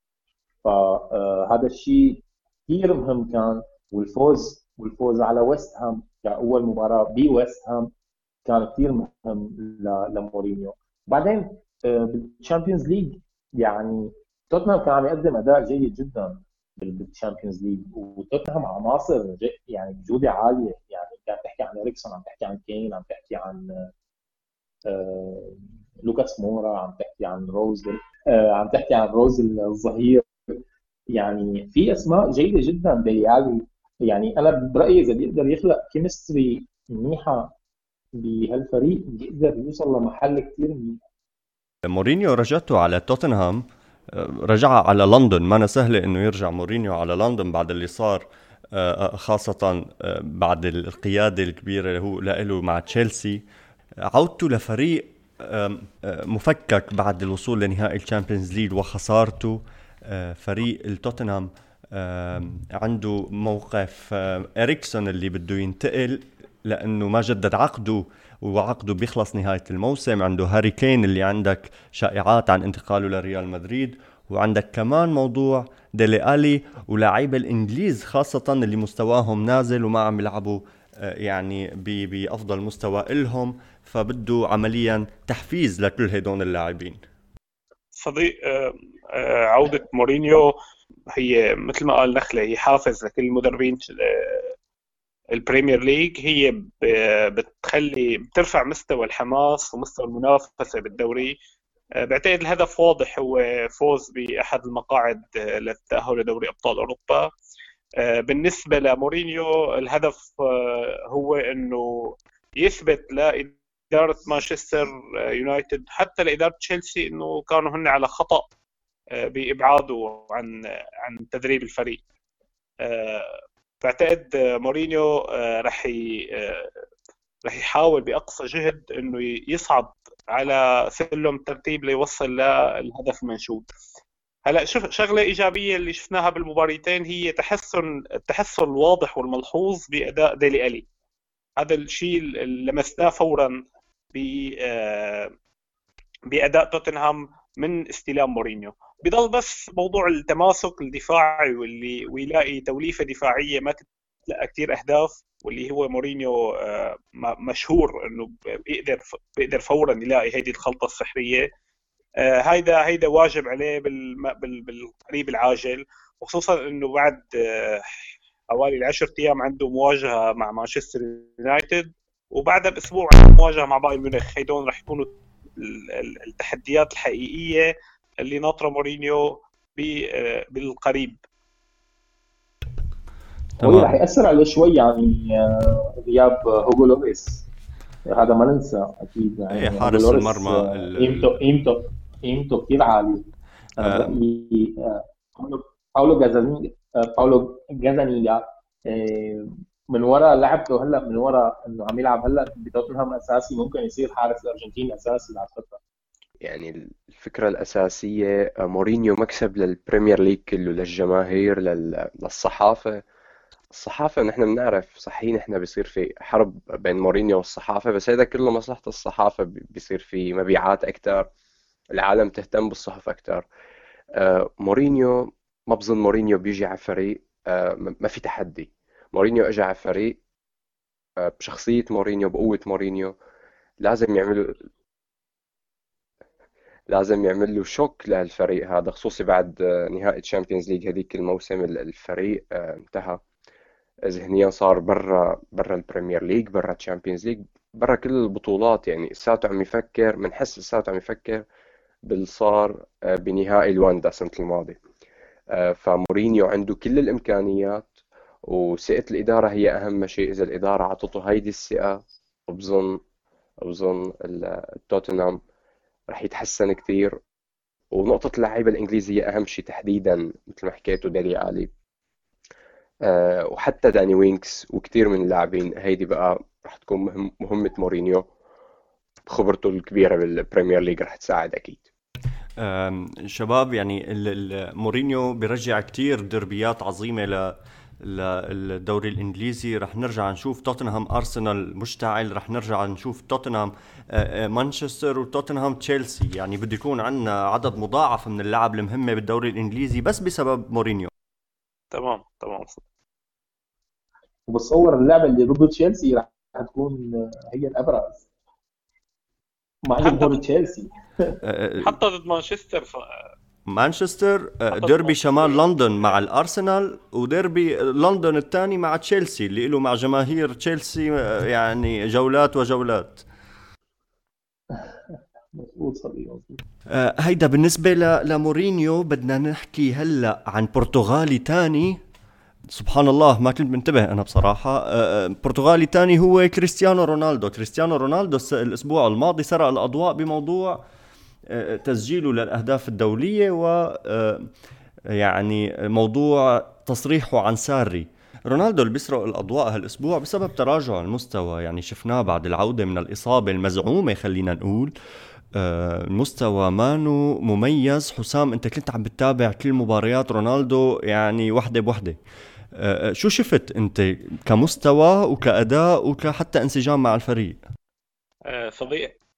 فهذا الشيء كثير مهم كان والفوز والفوز على ويست هام كأول مباراة بويست هام كان كثير مهم لمورينيو. بعدين آه، بالشامبيونز ليج يعني توتنهام كان عم يقدم أداء جيد جدا بالشامبيونز ليج وتوتنهام عناصر يعني بجودة عالية. يعني كان تحكي عن اريكسون عم تحكي عن كين عم تحكي عن آه، لوكاس مورا عم تحكي عن روز آه، عم تحكي عن روز الظهير. يعني في أسماء جيدة جدا ديالي يعني أنا برأيي إذا بيقدر يخلق كيمستري منيحة بهالفريق بيقدر يوصل لمحل كثير منيح. مورينيو رجعته على توتنهام رجع على لندن. ما سهلة إنه يرجع مورينيو على لندن بعد اللي صار خاصة بعد القيادة الكبيرة اللي هو له مع تشيلسي. عودته لفريق مفكك بعد الوصول لنهائي الشامبيونز ليج وخسارته فريق التوتنهام. عنده موقف إريكسون اللي بده ينتقل لأنه ما جدد عقده وعقده بيخلص نهاية الموسم. عنده هاري كين اللي عندك شائعات عن انتقاله لريال مدريد وعندك كمان موضوع ديلي ألي ولاعيبه الإنجليز خاصة اللي مستواهم نازل وما عم يلعبوا آه، يعني بأفضل مستوى إلهم. فبده عمليا تحفيز لكل هدول اللاعبين. صديق آه، عودة مورينيو هي مثل ما قال نخلة هي حافز لكل المدربين البريمير ليج. هي بتخلي بترفع مستوى الحماس ومستوى المنافسة بالدوري. آه، بعتقد الهدف واضح هو فوز بأحد المقاعد آه، للتأهل لدوري أبطال أوروبا. آه، بالنسبة لمورينيو الهدف هو إنه يثبت لإدارة مانشستر يونايتد حتى لإدارة تشيلسي إنه كانوا هن على خطأ. بإبعاده عن عن تدريب الفريق. بعتقد مورينيو آه، آه، رح يحاول بأقصى جهد إنه يصعد على سلم الترتيب ليوصل للهدف المنشود هلا شوف شغلة إيجابية اللي شفناها بالمباريتين هي تحسن التحسن الواضح والملحوظ بأداء ديلي ألي. هذا الشيء اللي لمسناه فورا ب آه، بأداء توتنهام من استلام مورينيو. بضل بس موضوع التماسك الدفاعي واللي ويلاقي توليفة دفاعية ما تلاقي كثير أهداف واللي هو مورينيو آه، مشهور إنه بيقدر بيقدر فورا يلاقي هيدي الخلطة السحرية. آه، هيدا هيدا واجب عليه بالقريب العاجل وخصوصا إنه بعد حوالي العشر أيام عنده مواجهة مع مانشستر يونايتد وبعدها بأسبوع عنده مواجهة مع بايرن ميونخ. هيدول رح يكونوا التحديات الحقيقية. اللي ناطره مورينيو بالقريب. تمام. راح ياثر عليه شوي يعني آه، غياب هوجو لوريس. هذا ما ننسى أكيد يعني. إيه، حارس المرمى آه، قيمته قيمته قيمته كثير عالية. آه. باولو جازانيا باولو جازانيا من وراء لعبته هلا من وراء إنه عم يلعب هلا بتوتنهام أساسي ممكن يصير حارس الارجنتين أساسي بعد فترة. يعني الفكرة الأساسية مورينيو مكسب للبريمير ليج كله للجماهير للصحافة. الصحافة نحن بنعرف صحيح نحن بيصير في حرب بين مورينيو والصحافة بس هذا كله مصلحة الصحافة بيصير في مبيعات أكثر العالم تهتم بالصحف أكثر آه، مورينيو ما بظن مورينيو بيجي على فريق آه، ما في تحدي. مورينيو اجى على فريق آه، بشخصية مورينيو بقوة مورينيو لازم يعمل لازم يعمل له شوك للفريق هذا خصوصي بعد نهائي تشامبيونز ليج هذيك الموسم الفريق انتهى. ذهنيا صار برا برا البريمير ليج برا الشامبيونز ليج برا كل البطولات. يعني لساته عم يفكر بنحس لساته عم يفكر باللي صار آه، بنهائي الواندا السنة الماضية. آه، فمورينيو عنده كل الإمكانيات وثقة الإدارة هي أهم شيء. إذا الإدارة عطته هيدي الثقة بظن بظن توتنهام رح يتحسن كثير ونقطة اللعيبة الإنجليزية أهم شيء تحديدا مثل ما حكيته دالي علي آه، وحتى داني وينكس وكثير من اللاعبين هيدي بقى رح تكون مهم مهمة مورينيو. خبرته الكبيرة بالبريمير ليج رح تساعد أكيد. شباب يعني مورينيو بيرجع كتير دربيات عظيمة للدوري الإنجليزي. رح نرجع نشوف توتنهام أرسنال مشتعل. رح نرجع نشوف توتنهام آه، آه، مانشستر وتوتنهام تشيلسي. يعني بده يكون عندنا عدد مضاعف من اللعب المهمة بالدوري الإنجليزي بس بسبب مورينيو. تمام تمام. وبتصور اللعبة اللي ضد تشيلسي راح تكون هي الأبرز. مع جمهور تشيلسي. حتى ضد مانشستر ف... مانشستر ديربي شمال لندن مع الأرسنال وديربي لندن الثاني مع تشيلسي اللي له مع جماهير تشيلسي يعني جولات وجولات. مضبوط صديقي مضبوط آه هيدا بالنسبة لمورينيو بدنا نحكي هلأ عن برتغالي تاني. سبحان الله ما كنت منتبه أنا بصراحة. آه, آه، برتغالي تاني هو كريستيانو رونالدو. كريستيانو رونالدو الأسبوع الماضي سرق الأضواء بموضوع آه تسجيله للأهداف الدولية و آه يعني موضوع تصريحه عن ساري. رونالدو اللي بيسرق الأضواء هالأسبوع بسبب تراجع المستوى يعني شفناه بعد العودة من الإصابة المزعومة خلينا نقول. المستوى آه، مانو مميز. حسام أنت كنت عم بتتابع كل مباريات رونالدو يعني وحدة بوحدة. آه، شو شفت أنت كمستوى وكأداء وكحتى انسجام مع الفريق؟ صديق